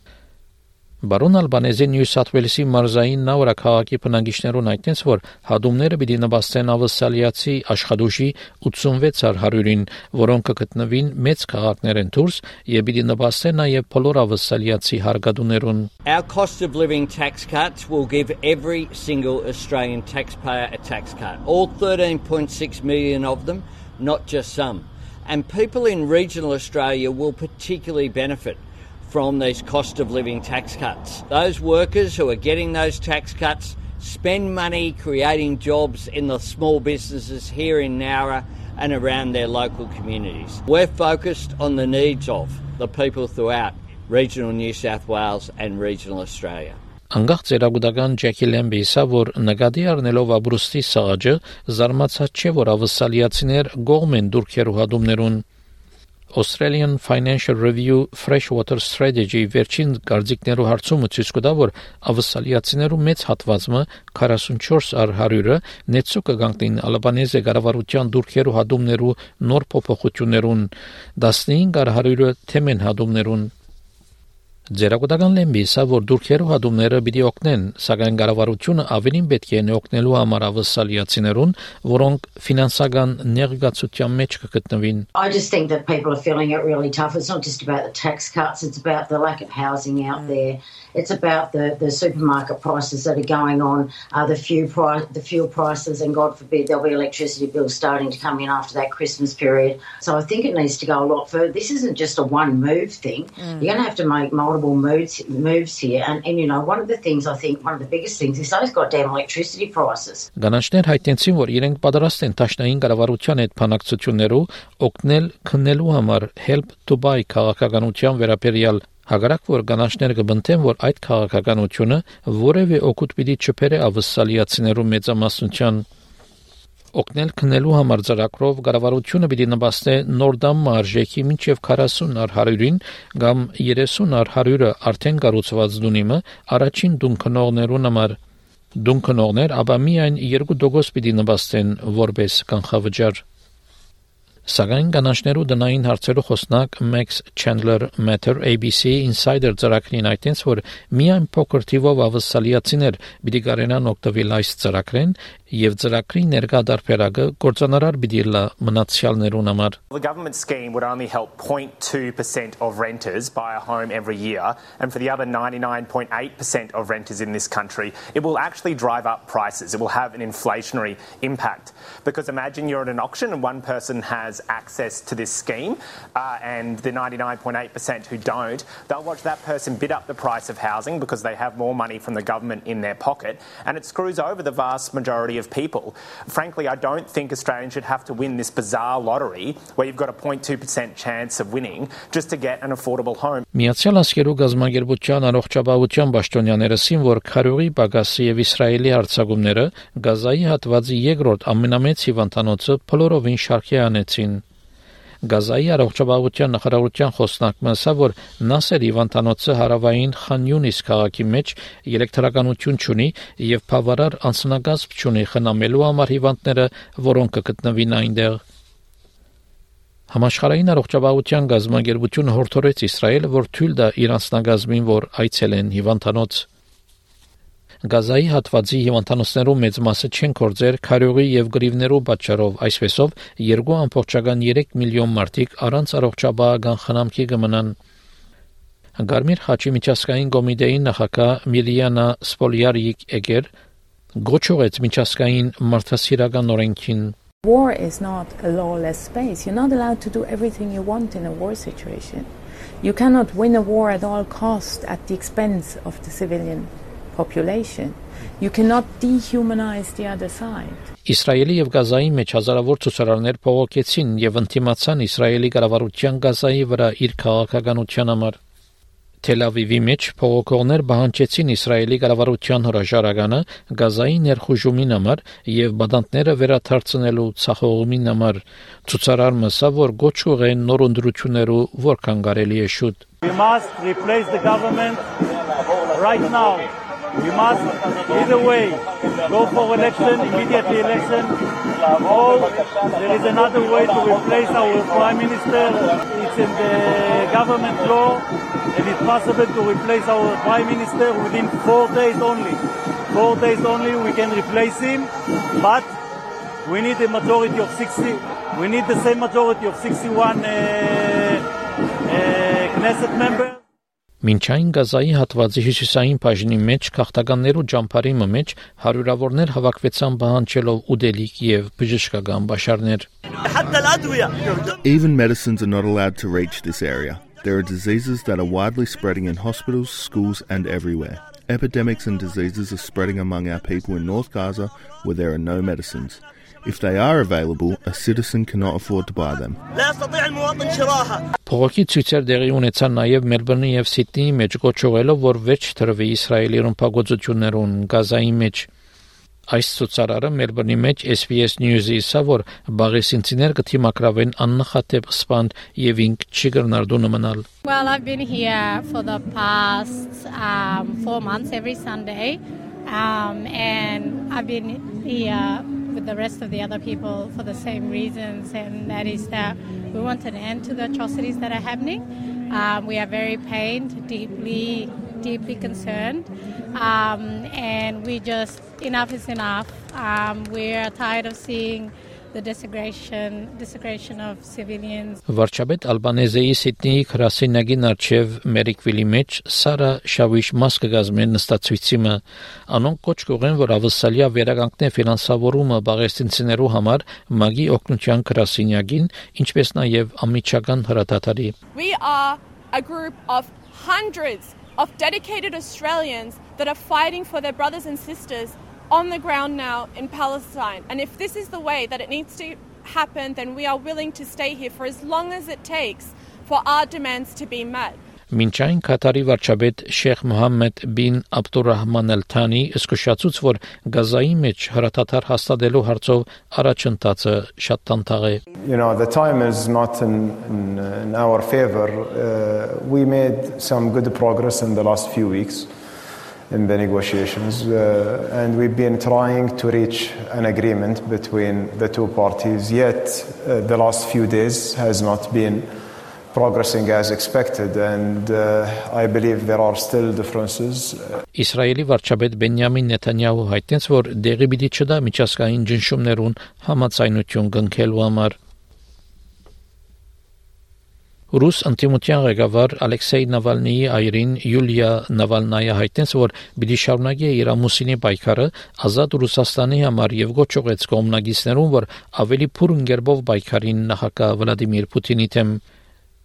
Բարոն Ալբանեզի Նյու Սաթ Ուելսի մարզային նավրա քաղաքի բնակիչներուն հայտնեց, որ հադումները պիտի նվաստեն ավսալիացի աշխատուժի 86-100-ին, որոնք կգտնվին մեծ քաղաքներեն դուրս եւ պիտի նվաստեն նաեւ բոլոր ավսալիացի հարգադուներուն։ Our cost of living tax cuts will give every single Australian taxpayer a tax cut. All 13.6 million of them, not just some. And people in regional Australia will particularly benefit from these cost of living tax cuts. Those workers who are getting those tax cuts spend money creating jobs in the small businesses here in Nowra and around their local communities. We're focused on the needs of the people throughout regional New South Wales and regional Australia. Անգախ ծերագուտական Ջեքի Լեմբիսա, որ նկատի առնելով Աբրուստի սաղաջը, զարմացած չէ, որ ավսալիացիներ գողմ են դուրքերու հադումներուն Australian Financial Review Freshwater Strategy վերջին գարձիկներու հարցումը ցույց կտա, որ ավսալիացիներու մեծ հատվածը 44 առ 100-ը նեցու կգանքնին Ալբանեզե գարավարության դուրքերու հադումներու նոր փոփոխություններուն 15 առ 100-ը թեմեն հադումներուն Ձերակոտական լեմբիսա, որ դուրքերու հադումները պիտի օգնեն, սակայն կառավարությունը ավելին պետք է օգնելու համար ավսալիացիներուն, որոնք ֆինանսական ներգացության մեջ կգտնվին։ I just think that people are feeling it really tough. It's not just about the tax cuts, it's about the lack of housing out there. It's about the, the supermarket prices that are going on, uh, the fuel price, the fuel prices, and God forbid there'll be electricity bills starting to come in after that Christmas period. So I think it needs to go a lot further. This isn't just a one move thing. Mm. You're going to have to make multiple moves moves here. And, and you know, one of the things I think one of the biggest things is those goddamn electricity prices. Գանաչներ հայտնեցին, որ իրենք պատրաստ են տաշնային կառավարության հետ բանակցություններով օգնել քննելու համար Help to Buy քաղաքականության վերաբերյալ Հակառակ որ կանանչները կբնթեն, որ այդ քաղաքականությունը որևէ օգուտ պիտի չբերե ավսալիացիներու մեծամասնության օգնել քնելու համար ծրագրով կառավարությունը պիտի նպաստե նոր դամ մարժեքի մինչև 40 առ 100-ին կամ 30 առ 100-ը արդեն կառուցված դունիմը առաջին դուն քնողներուն համար դուն քնողներ, ապա միայն 2% պիտի նպաստեն որպես կանխավճար Սակայն կանանչներու դնային հարցերու խոսնակ Max Chandler Matter ABC Insider ծրագրին այդտենց որ միայն փոքր թիվով ավսալիացիներ պիտի կարենան օգտվել այս ծրագրեն եւ ծրագրի մնացյալներուն համար The government scheme would only help 0.2% of renters buy a home every year and for the other 99.8% of renters in this country it will actually drive up prices. It will have an inflationary impact. Because imagine you're at an auction and one person has access to this scheme uh, and the 99.8% who don't they'll watch that person bid up the price of housing because they have more money from the government in their pocket and it screws over the vast majority of of people. Frankly, I don't think Australians should have to win this bizarre lottery where you've got a 0.2% chance of winning just to get an affordable home. Միացյալ Աշխարհի գազագերբության առողջապահության պաշտոնյաները ասին, որ քարյուղի բագասի եւ Իսրայելի հարձակումները Գազայի հատվածի երկրորդ ամենամեծ հիվանդանոցը փլորովին շարքի անեցին։ Գազայի առողջապահության նախարարության խոսնակն ասա, որ Նասեր Իվանտանոցը հարավային Խան Յունիս քաղաքի մեջ էլեկտրականություն ունի եւ բավարար անսնագազբ ունի խնամելու համար հիվանդները, որոնք կգտնվին այնտեղ։ Համաշխարհային առողջապահության գազագերբությունը հորդորեց Իսրայելը, որ թույլ տա իր անձնագազմին, որ այցելեն հիվանդանոց Գազայի հատվածի հիվանդանոցներում մեծ մասը չեն կորձեր քարյուղի եւ գրիվներու պատճառով այսպեսով 2.3 միլիոն մարդիկ առանց առողջապահական խնամքի կմնան Գարմիր Խաչի միջազգային կոմիտեի նախակահ Միլիանա Սպոլյարիկ Էգեր գոչուեց միջազգային մարդասիրական օրենքին War is not a lawless space. You're not allowed to do everything you want in a war situation. You cannot win a war at all cost at the expense of the civilian population. You cannot dehumanize the other side. Իսրայելի եւ Գազայի մեջ հազարավոր ցուցարարներ փողոքեցին եւ ընտիմացան Իսրայելի կառավարության Գազայի վրա իր քաղաքականության համար։ Թել Ավիվի մեջ փողոքողներ բանջեցին Իսրայելի կառավարության հրաժարականը Գազայի ներխուժումին համար եւ բադանտները վերաթարցնելու ցախողումին համար։ Ցուցարար մսա որ գոչ ուղեն նոր ընդրություններու որքան կարելի է շուտ։ We must replace the government right now. We must either way go for election, immediately election, or there is another way to replace our prime minister. It's in the government law and it's possible to replace our prime minister within four days only. Four days only we can replace him, but we need a majority of 60. We need the same majority of 61 uh, uh, Knesset members. Մինչ այն Գազայի հատվածի հյուսիսային բաժնի մեջ քաղաքականներու ջամփարի մեջ հարյուրավորներ հավաքվեցան բանջելով ուդելիք եւ բժշկական բաշարներ։ Even medicines are not allowed to reach this area. There are diseases that are widely spreading in hospitals, schools, and everywhere. Epidemics and diseases are spreading among our people in North Gaza where there are no medicines. If they are available, a citizen cannot afford to buy them. Փողոքի ցույցեր դեղի ունեցան նաև Մելբուրնի եւ Սիդնեի մեջ գոչողելով, որ վերջ տրվի Իսրայելի ռմբագործություններուն Գազայի մեջ։ Այս ցուցարարը Մելբուրնի մեջ SBS News-ի ասա, որ բաղեսինցիներ կթիմակրավեն աննախադեպ սպանդ եւ ինք չի գրնարդու նմանալ։ Well, I've been here for the past um, four months every Sunday, um, and I've been here with the rest of the other people for the same reasons, and that is that we want an end to the atrocities that are happening. Um, we are very pained, deeply, deeply concerned, um, and we just enough is enough. Um, we are tired of seeing the desecration desecration of civilians. Վարչապետ Ալբանեզեի Սիդնեի քրասենագին արչև Մերիկվիլի մեջ Սարա Շավիշ մաս կգազմեն նստածույցիմը անոնք կոչ կողեն որ ավսալիա վերագանքնե ֆինանսավորումը բաղեստինցիներու համար մագի օգնության քրասենյակին ինչպես նաև ամիջական հրատատարի We are a group of hundreds of dedicated Australians that are fighting for their brothers and sisters on the ground now in Palestine. And if this is the way that it needs to happen, then we are willing to stay here for as long as it takes for our demands to be met. Մինչ այն Կատարի վարչապետ Շեխ Մուհամմեդ բին Աբդուրրահման Ալ-Թանի սկսուշացուց որ Գազայի մեջ հրատատար հաստատելու հարցով առաջընթացը շատ տանտաղ է You know the time is not in, in, in our favor uh, we made some good progress in the last few weeks in the negotiations, uh, and we've been trying to reach an agreement between the two parties. Yet, uh, the last few days has not been progressing as expected, and uh, I believe there are still differences. Իսրայելի վարչապետ Բենյամին Նեթանյահու հայտնեց, որ դեղի պիտի չդա միջազգային ճնշումներուն համացայնություն կնքելու համար Ռուս անտիմության ղեկավար Ալեքսեյ Նավալնիի այրին Յուլիա Նավալնայը հայտնեց, որ պիտի շարունակի իր ամուսինի պայքարը ազատ Ռուսաստանի համար եւ գոչողեց կոմնագիստներուն, որ ավելի փուրն գերբով պայքարին նախագահ Վլադիմիր Պուտինի դեմ